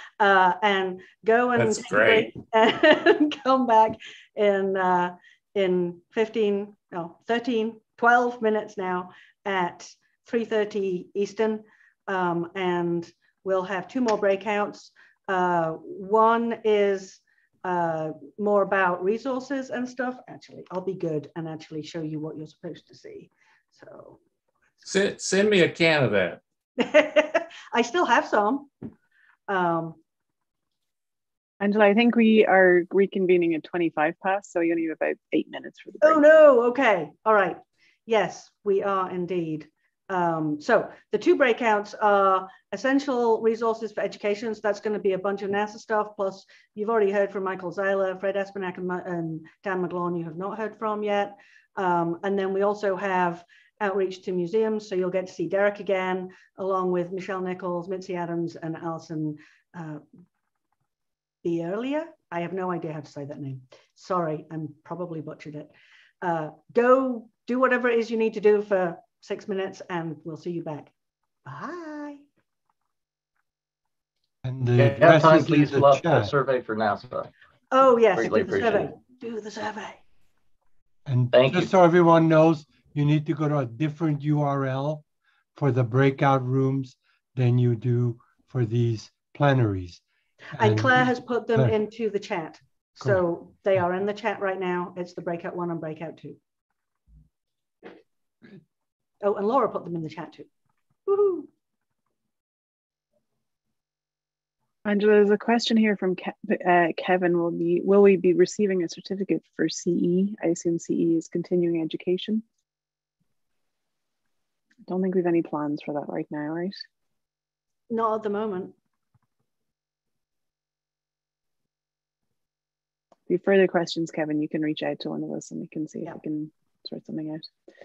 uh, and go and That's great. and come back in uh, in 15, no, 13, 12 minutes now at 3.30 Eastern. Um, and we'll have two more breakouts. Uh, one is uh, more about resources and stuff. Actually, I'll be good and actually show you what you're supposed to see. So send, send me a can of that. I still have some. Um, Angela, I think we are reconvening at 25 past, so you only have about eight minutes for the break. Oh no, okay, all right. Yes, we are indeed. Um, so the two breakouts are essential resources for education. So that's going to be a bunch of NASA stuff. Plus, you've already heard from Michael Zeiler, Fred Espenak, and, and Dan McGlaun you have not heard from yet. Um, and then we also have outreach to museums. So you'll get to see Derrick again, along with Michelle Nichols, Mitzi Adams, and Alison uh, Bierlia. I have no idea how to say that name. Sorry, I'm probably butchered it. Uh, go do whatever it is you need to do for six minutes and we'll see you back. Bye. And the yeah, time, please fill out the survey for NASA. Oh, yes, do the survey. Do the survey. And Thank just you. so everyone knows, you need to go to a different URL for the breakout rooms than you do for these plenaries. And Claire has put them Claire. into the chat. So they are in the chat right now. It's the breakout one and breakout two. Oh, and Laura put them in the chat too. Woohoo. Angela, there's a question here from Ke uh, Kevin. Will be will we be receiving a certificate for CE? I assume CE is continuing education. I don't think we've any plans for that right now, right? Not at the moment. You have further questions, Kevin, you can reach out to one of us and we can see if we can sort something out.